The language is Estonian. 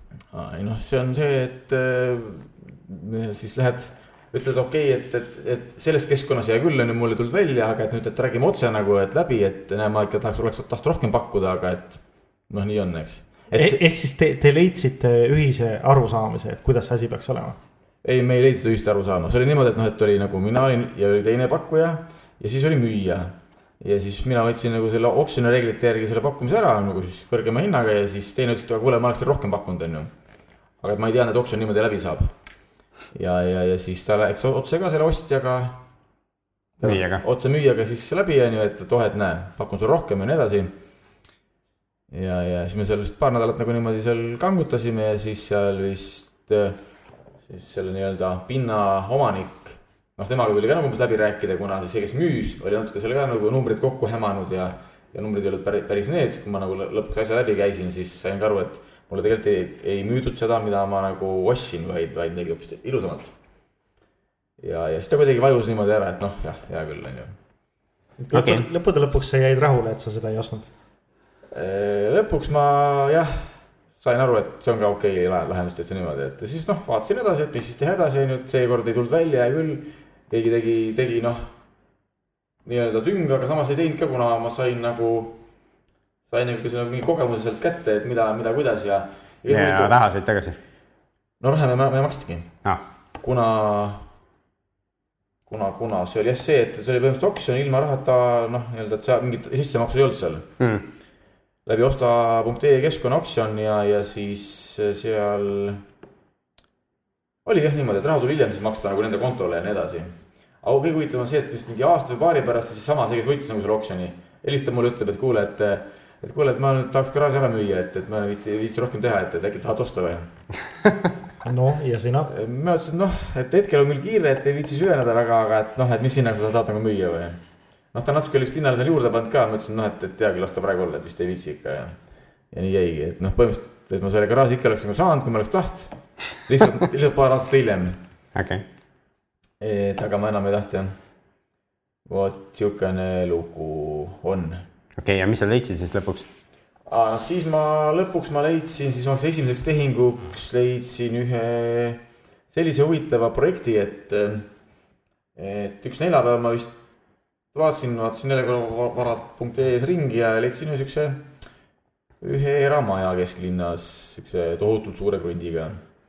ei noh, see on see, et äh, siis lähed ütled okei okay,, et, et, et selles keskkonnas hea küll, on ju, mul ei tulnud välja, aga et nüüd, et räägime otse nagu, et läbi, et näe, ma ikka tahaks, oleks tahtnud rohkem pakkuda, aga et noh, nii on, eks. Eh, ehk siis te, te leidsite ühise arusaamise, et kuidas see asi peaks olema? ei, me ei leidnud seda ühist arusaama, see oli niimoodi, et noh, et oli nagu mina olin ja oli teine pakkuja ja siis oli müüja. ja siis mina võtsin nagu selle oksjoni reeglite järgi selle pakkumise ära nagu siis kõrgema hinnaga ja siis teine ütles, et kuule, ma oleks teile rohkem pakkunud, on ju. aga et ma ei teadnud, et oksjon niimoodi läbi saab ja, ja, ja siis ta läks otse ka selle ostjaga. müüjaga. otse müüjaga siis läbi, on ju, et, et oh, et näe, pakun sulle rohkem ja nii edasi. ja, ja siis me seal vist paar nädalat nagu niimoodi seal kangutasime ja siis seal vist siis selle nii-öelda pinna omanik. noh, temaga tuli ka nagu umbes läbi rääkida, kuna see, kes müüs, oli natuke selle ka nagu numbrid kokku hämanud ja, ja numbrid ei olnud päris, päris need, kui ma nagu lõpuks asja läbi käisin, siis sain ka aru, et mulle tegelikult ei, ei müüdud seda, mida ma nagu ostsin, vaid, vaid midagi hoopis ilusamat. ja, ja siis ta kuidagi vajus niimoodi ära, et noh, jah, hea küll, on ju. Okay. lõppude lõpuks sa jäid rahule, et sa seda ei ostnud? lõpuks ma jah, sain aru, et see on ka okei okay, lahendus täitsa niimoodi, et siis noh, vaatasin edasi, et mis siis teha edasi, on ju, et seekord ei tulnud välja, hea küll. keegi tegi, tegi noh, nii-öelda tünga, aga samas ei teinud ka, kuna ma sain nagu sain niisuguse mingi kogemuse sealt kätte, et mida, mida, kuidas ja. ja, raha said tagasi? no raha me, me makstigi ah.. kuna, kuna, kuna see oli jah see, et see oli põhimõtteliselt oksjon ilma rahata, noh, nii-öelda, et seal mingit sissemaksu ei olnud seal mm.. läbi osta.ee keskkonna oksjon ja, ja siis seal oli jah niimoodi, et raha tuli hiljem siis maksta nagu nende kontole ja nii edasi. aga kõige huvitavam on see, et vist mingi aasta või paari pärast siis sama see, kes võitis nagu selle oksjoni, helistab mulle, ütleb, et kuule, et et kuule, et ma nüüd tahaks garaaži ära müüa, et, et ma ei viitsi, viitsi rohkem teha, et, et äkki tahad osta või noh, ja sina? ma ütlesin, noh, et hetkel on küll kiire, et ei viitsi süveneda väga, aga et noh, et mis hinnaga sa tahad nagu müüa või. noh, ta natuke oli vist hinnale seal juurde pannud ka, ma ütlesin, noh, et, et hea küll, las ta praegu olla, et vist ei viitsi ikka ja. ja nii jäigi, et noh, põhimõtteliselt, et ma selle garaaži ikka oleks nagu saanud, kui ma oleks tahtnud. lihtsalt, lihtsalt paar aastat hiljem. okei okay.. et aga ma enam ei tahtnud jah. vot sihukene lugu on okei okay,, ja mis sa leidsid siis lõpuks? siis ma lõpuks ma leidsin, siis oleks esimeseks tehinguks leidsin ühe sellise huvitava projekti, et, et üks neljapäev ma vist vaatasin, vaatasin neljapäevavarad.ee-s ringi ja leidsin ühe siukse, ühe eramaja kesklinnas, siukse tohutult suure krundiga.